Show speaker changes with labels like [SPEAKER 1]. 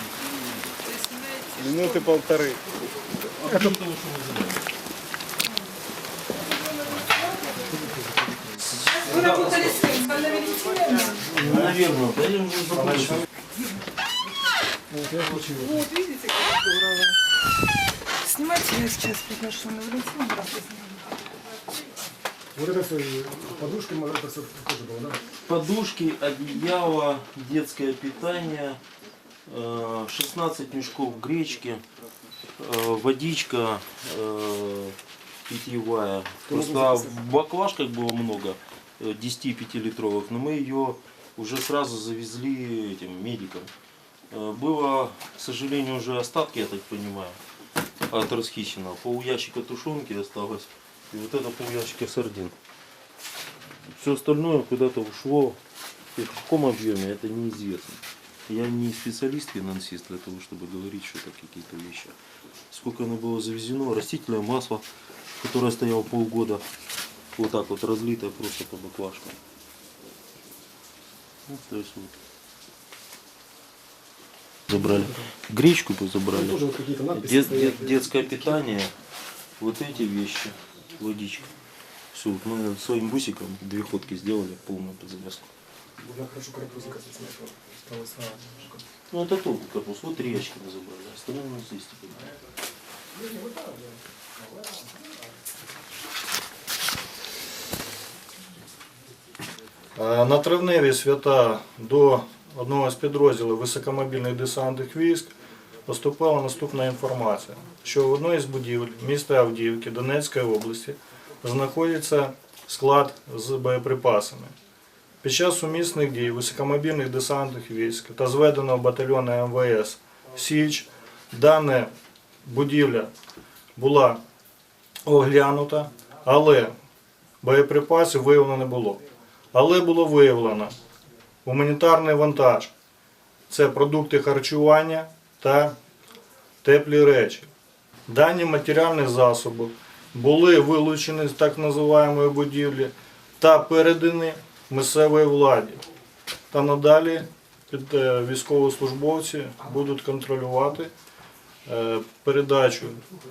[SPEAKER 1] Минуты полторы.
[SPEAKER 2] Наверное, да я.
[SPEAKER 3] Снимайте, я сейчас приглашу на Валентину.
[SPEAKER 4] Вот это все, подушки, это все тоже было, да?
[SPEAKER 2] Подушки, одеяло, детское питание, э, 16 мешков гречки, э, водичка э, питьевая. Просто в баклажках было много, э, 10-5-литровых, но мы ее уже сразу завезли этим медикам. Э, Было, к сожалению, уже остатки, я так понимаю, от расхищенного. Пол ящика тушенки осталось. И вот это пол ящика сардин. Все остальное куда-то ушло. И в каком объеме, это неизвестно. Я не специалист, финансист для того, чтобы говорить что-то какие-то вещи. Сколько оно было завезено, растительное масло, которое стояло полгода, вот так вот разлитое просто по баклажкам. Ну, то есть вот. Забрали. Гречку бы забрали.
[SPEAKER 4] Надписи
[SPEAKER 2] Дет- дет- детское питание, вот эти вещи, водичка. Все, мы своим бусиком две ходки сделали полную под Ну это только капуст. Вот три очки мы забрали, остальное у нас здесь теперь.
[SPEAKER 5] На травневі свята до одного з підрозділів високомобільних десантних військ поступала наступна інформація, що в одній з будівель міста Авдіївки Донецької області знаходиться склад з боєприпасами. Під час сумісних дій високомобільних десантних військ та зведеного батальйону МВС Січ дана будівля була оглянута, але боєприпасів виявлено не було. Але було виявлено гуманітарний вантаж. Це продукти харчування та теплі речі. Дані матеріальні засоби були вилучені з так називаємої будівлі та передані місцевій владі. Та надалі е, військовослужбовці будуть контролювати е, передачу